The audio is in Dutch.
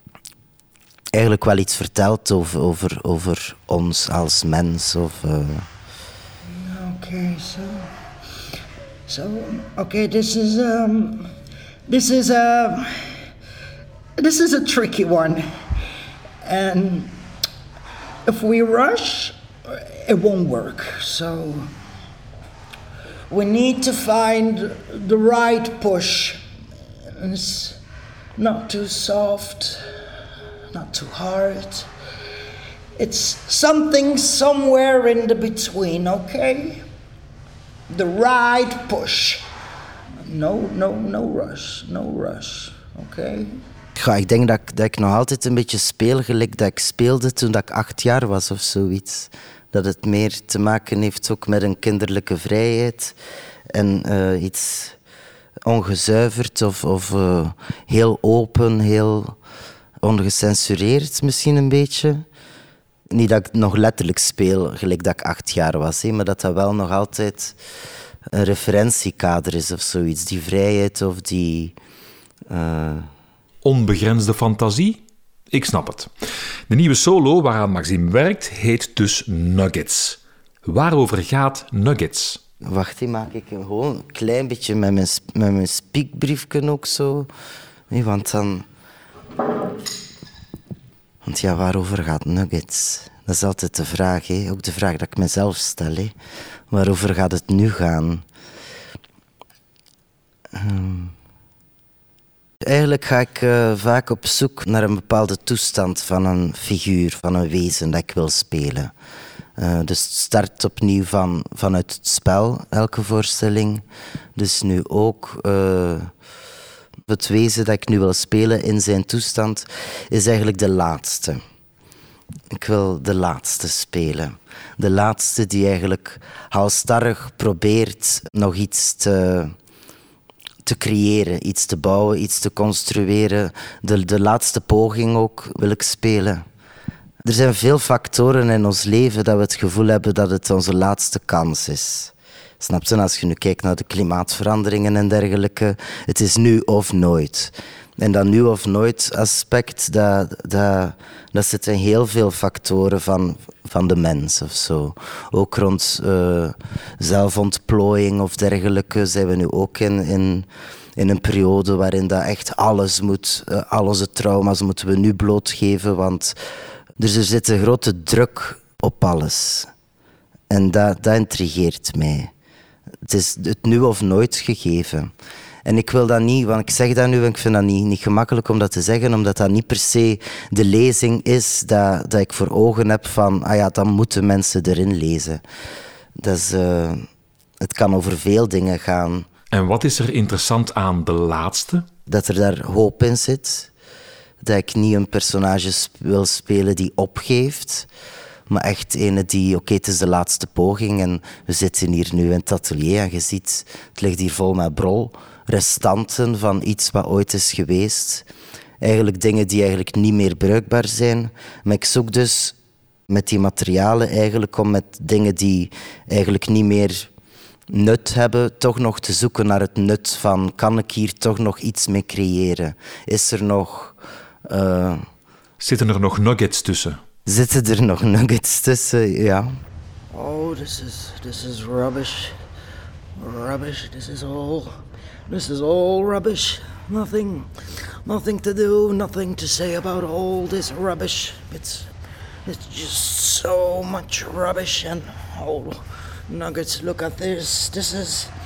eigenlijk wel iets vertelt over, over, over ons als mens. Of, uh... Okay, so, so okay, this is um, this is a this is a tricky one, and if we rush, it won't work. So. We need to find the right push. It's not too soft, not too hard. It's something somewhere in the between, okay? The right push. No, no, no rush, no rush, okay? Ja, ik denk dat, dat ik nog altijd een beetje speel gelijk dat ik speelde toen dat ik acht jaar was of zoiets. Dat het meer te maken heeft ook met een kinderlijke vrijheid en uh, iets ongezuiverd of, of uh, heel open, heel ongecensureerd misschien een beetje. Niet dat ik nog letterlijk speel gelijk dat ik acht jaar was, hè, maar dat dat wel nog altijd een referentiekader is of zoiets. Die vrijheid of die... Uh... Onbegrensde fantasie? Ik snap het. De nieuwe solo waaraan Maxime werkt heet dus Nuggets. Waarover gaat Nuggets? Wacht, die maak ik gewoon een klein beetje met mijn, met mijn spiekbriefje ook zo. Want dan... Want ja, waarover gaat Nuggets? Dat is altijd de vraag, hè? ook de vraag dat ik mezelf stel. Hè? Waarover gaat het nu gaan? Um... eigenlijk ga ik eh, vaak op zoek naar een bepaalde toestand van een figuur, van een wezen dat ik wil spelen. Uh, dus het start opnieuw van, vanuit het spel, elke voorstelling. Dus nu ook uh, het wezen dat ik nu wil spelen in zijn toestand is eigenlijk de laatste. Ik wil de laatste spelen. De laatste die eigenlijk halstarrig probeert nog iets te, te creëren, iets te bouwen, iets te construeren. De, de laatste poging ook wil ik spelen. Er zijn veel factoren in ons leven dat we het gevoel hebben dat het onze laatste kans is. Snap je? Als je nu kijkt naar de klimaatveranderingen en dergelijke, het is nu of nooit. En dat nu of nooit aspect, dat, dat, dat zit heel veel factoren van, van de mens of zo. Ook rond uh, zelfontplooiing of dergelijke zijn we nu ook in, in, in een periode waarin dat echt alles moet, uh, al onze trauma's moeten we nu blootgeven, want dus er zit een grote druk op alles. En dat, dat intrigeert mij. Het is het nu of nooit gegeven. En ik wil dat niet, want ik zeg dat nu en ik vind dat niet, niet gemakkelijk om dat te zeggen, omdat dat niet per se de lezing is dat, dat ik voor ogen heb van, ah ja, dan moeten mensen erin lezen. Dat is, uh, het kan over veel dingen gaan. En wat is er interessant aan de laatste? Dat er daar hoop in zit. Dat ik niet een personage wil spelen die opgeeft maar echt ene die, oké, het is de laatste poging en we zitten hier nu in het atelier en je ziet, het ligt hier vol met brol, restanten van iets wat ooit is geweest. Eigenlijk dingen die eigenlijk niet meer bruikbaar zijn. Maar ik zoek dus met die materialen eigenlijk om met dingen die eigenlijk niet meer nut hebben, toch nog te zoeken naar het nut van kan ik hier toch nog iets mee creëren? Is er nog... Uh... Zitten er nog nuggets tussen? Zitten er nog nuggets tussen? Ja. Oh, this is this is rubbish. Rubbish. This is all. This is all rubbish. Nothing, nothing to do. Nothing to say about all this rubbish. It's it's just so much rubbish and oh, nuggets. Look at this. This is